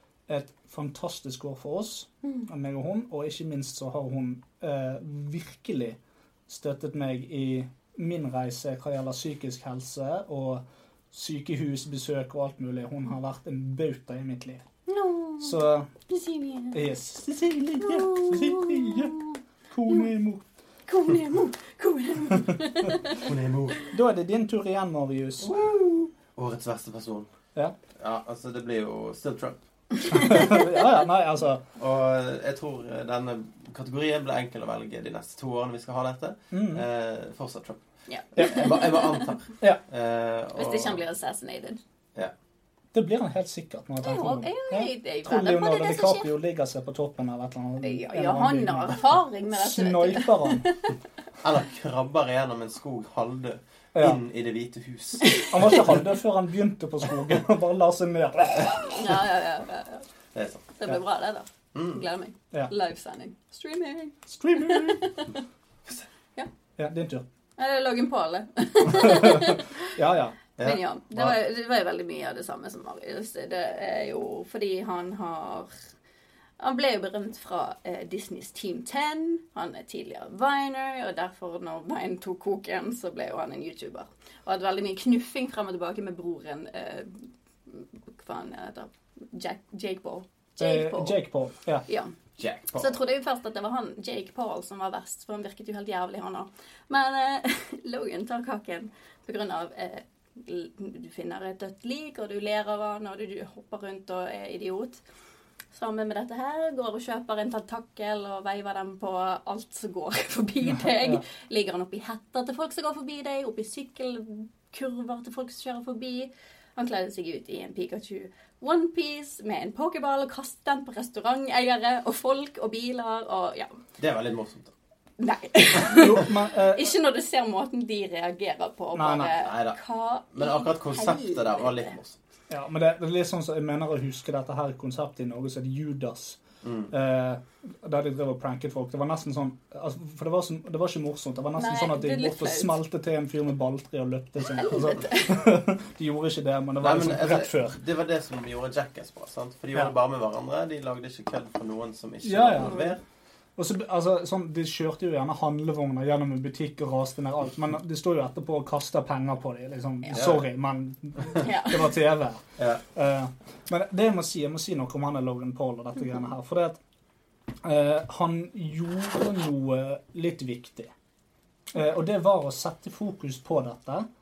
et fantastisk år for oss, meg og hun. Og ikke minst så har hun eh, virkelig støttet meg i min reise hva gjelder psykisk helse og sykehusbesøk og alt mulig. Hun har vært en bauta i mitt liv. Nå, Så eh, Cecilie. yes. Cecilie, Cecilie, kone i mor. Kone, mor, kone. Hun er mor. Da er det din tur igjen, Marius. Årets verste person. Ja. ja. Altså, det blir jo still Trump. ja, ja, nei, altså Og jeg tror denne kategorien blir enkel å velge de neste to årene vi skal ha dette. mm. Eh, fortsatt Trump. Ja. Jeg bare, jeg bare antar. Ja. Eh, Hvis og- ikke han blir assassinated. Det blir han helt sikkert. når jeg Jeg tenker tror meg jeg- om. jeg- jeg Ja. Tror verre på det Leonardo det som skjer. DiCaprio ligger seg på toppen av et eller annet. Ja, en ja, eller annen han har bygning. erfaring med dette. vet du. Sniper han. Eller krabber gjennom en skog halvdød Ja. inn i Det hvite hus. Han var ikke halvdød før han begynte på skogen og bare la seg ned. Ja, ja, ja, ja, ja. Det er sant. Det blir bra, det, da. Mm. Gleder meg. Ja. Livesending. Streaming. Streamer! Ja. ja, din tur. Nei, det er Logan Paul, det. Ja, ja. Men ja, det Hva- var, det var jo veldig mye av det samme som Marius. Det er jo fordi han har Han ble jo berømt fra eh, Disneys Team 10. Han er tidligere Viner, og derfor, når Vine tok koken, så ble jo han en YouTuber. Og hadde veldig mye knuffing frem og tilbake med broren eh, Hva han heter Jack, Jake Paul. Eh, Jake Paul. Jake Paul. Ja. Ja. Jack Så jeg Paul. trodde jo først at det var han, Jake Paul, som var verst, for han virket jo helt jævlig, han òg. Men eh, Logan tar kaken på grunn av eh, l- Du finner et dødt lik, og du ler av han, og du, du hopper rundt og er idiot. Sammen med dette her går og kjøper en tentakkel og veiver dem på alt som går forbi deg. Ja. Ligger han oppi hetter til folk som går forbi deg, oppi sykkelkurver til folk som kjører forbi. Han kledde seg ut i en Pikachu onepiece med en pokerball og kastet den på restauranteiere og folk og biler og ja. Det er veldig morsomt. da. Nei. Jo, men, eh, Ikke når du ser måten de reagerer på. og Nei, nei, bare, nei da. Hva Men i akkurat konseptet der var litt helvete? morsomt. ja, men det, det er litt sånn som jeg mener å huske dette her konseptet i Norge, så er det Judas. Mm. Eh, der de drev og pranket folk. Det var nesten sånn altså, For det var, så, det var ikke morsomt. Det var nesten Nei, sånn at de det er litt gikk bort og flaut. smelte til en fyr med balltre og løpte sånn. Altså, de gjorde ikke det, men det Nei, var men, liksom rett altså, før. det var det som gjorde Jackass bra. sant? For de gjorde Ja. det bare med hverandre. De lagde ikke kødd for noen som ikke Ja, ja. var involvert. Og så, altså, sånn, De kjørte jo gjerne handlevogner gjennom en butikk og raste ned alt, men de står jo etterpå og kaster penger på dem. Liksom. Ja. Sorry, men Ja. det var TV. Ja. Eh, men det jeg må si, jeg må si noe om han er Logan Paul og dette greiene her. For det at eh, han gjorde noe litt viktig. Eh, og det var å sette fokus på dette.